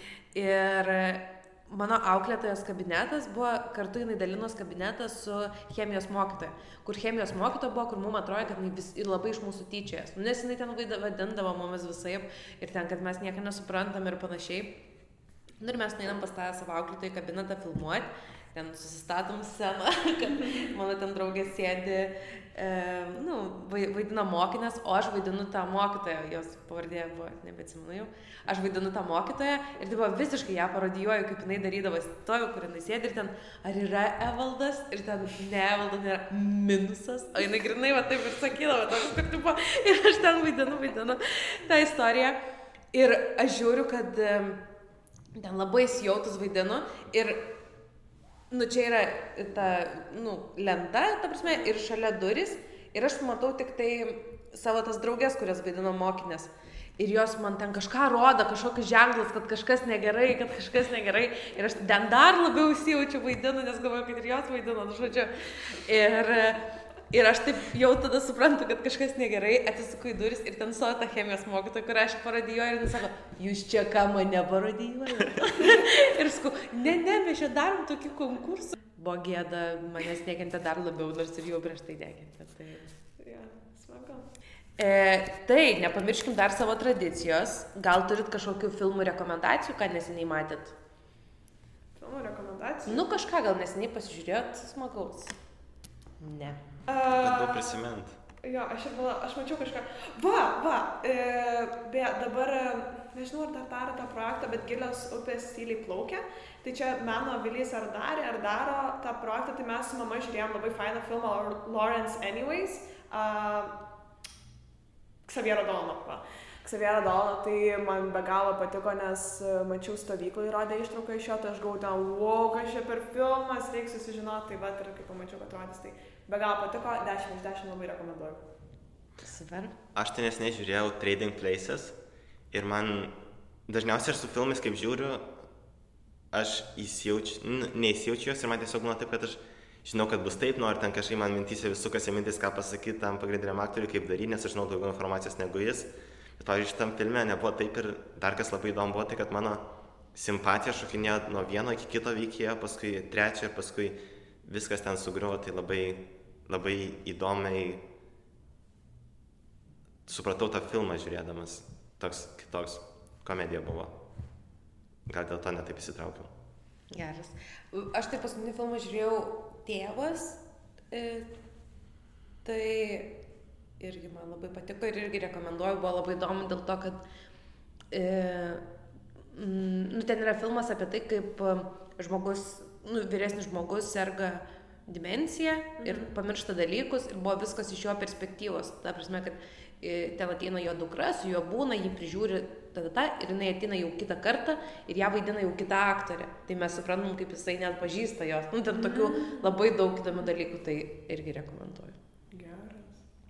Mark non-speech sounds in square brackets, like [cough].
Ir mano auklėtojos kabinetas buvo, kartu jinai dalinos kabinetas su chemijos mokytoja. Kur chemijos mokytoja buvo, kur mums atrodė, kad jinai vis, labai iš mūsų tyčiojas. Nu, nes jinai ten vadindavo mumis visai ir ten, kad mes nieko nesuprantam ir panašiai. Nu ir mes nueinam pas tą savo auklėtojų kabinetą filmuoti, ten susistatom sceną, [laughs] kad mano ten draugė sėdi, e, nu, vaidina mokinės, o aš vaidinu tą mokytoją, jos pavardė buvo, nebeatsimenu jau, aš vaidinu tą mokytoją ir tai buvo visiškai ją parodijuoju, kaip jinai darydavo, stovi, kur jinai sėdi ir ten, ar yra Evaldas, ir ten ne Evaldas, nėra minusas, o jinai grinai va taip ir sakydavo, toks, kad tipo, [laughs] ir aš ten vaidinu, vaidinu tą istoriją. Ir aš žiūriu, kad ten labai įsijautus vaidinu ir, nu, čia yra ta, nu, lenta, ta prasme, ir šalia duris, ir aš matau tik tai savo tas draugės, kurias vaidino mokinės. Ir jos man ten kažką rodo, kažkokius ženklus, kad kažkas negerai, kad kažkas negerai. Ir aš ten dar labiau įsijaučiu vaidinu, nes galvoju, kad ir jos vaidino, nu, žodžiu. Ir Ir aš taip jau tada suprantu, kad kažkas negerai, atsisuku į duris ir ten suo ta chemijos mokytoja, kurią aš parodijuoju ir jis sako, jūs čia ką mane parodijuojate. [laughs] ir sakau, ne, ne, mes čia darom tokį konkursą. Buvo gėda, manęs nekentė dar labiau, nors ir jau prieš tai nekentė. Tai... Ja, smagu. E, tai, nepamirškim dar savo tradicijos. Gal turit kažkokių filmų rekomendacijų, ką neseniai matėt? Filmų rekomendacijų? Nu, kažką gal neseniai pasižiūrėjot, smagaus. Ne. Bandau prisimint. Jo, aš ir aš mačiau kažką. Va, va, e, be, dabar, nežinau, ar dar daro tą projektą, bet gilios upės tyliai plaukia. Tai čia meno Vilys ar darė, ar daro tą projektą, tai mes su mama žiūrėjom labai fainą filmą Lawrence Anyways. Uh, Xaviero Dolano. Va. Xaviero Dolano, tai man be galo patiko, nes mačiau stovyklą įrodę ištrauką iš jo, tai aš ten, wow, kas čia per filmas, reikia susižinoti, tai va, ir kai pamačiau, kad rodys, tai Be galo patiko, 10 iš 10 labai rekomenduoju. Super. Aš ten nesnei žiūrėjau Trading Places ir man dažniausiai aš su filmais, kaip žiūriu, aš įsijaučiu, neįsijaučiu juos ir man tiesiog būna taip, kad aš žinau, kad bus taip, nors ten kažkaip man mintysė vis sukasi mintis, ką pasakyti tam pagrindiniam aktoriui, kaip daryti, nes aš žinau daugiau informacijos negu jis. Bet, pavyzdžiui, šitam filme nebuvo taip ir dar kas labai įdomu buvo tai, kad mano simpatija šokinėjo nuo vieno iki kito veikėjo, paskui trečio ir paskui viskas ten sugriuvo, tai labai labai įdomiai supratau tą filmą žiūrėdamas. Toks kitoks komedija buvo. Gal dėl to netaip įsitraukiau. Geras. Aš tai paskutinį filmą žiūrėjau Tėvas. E, Tai irgi man labai patiko ir irgi rekomenduoju, buvo labai įdomu dėl to, kad e, nu, ten yra filmas apie tai, kaip e, žmogus, nu, vyresnis žmogus serga dimensiją ir mhm. pamiršta dalykus ir buvo viskas iš jo perspektyvos. Ta prasme, kad e, ten ateina jo dukra, su juo būna, jį prižiūri tada ta ir jinai ateina jau kitą kartą ir ją vaidina jau kita aktorė. Tai mes suprantam, kaip jisai net pažįsta jos. Nu, ten tokių mhm. labai daug įdomių dalykų, tai irgi rekomenduoju.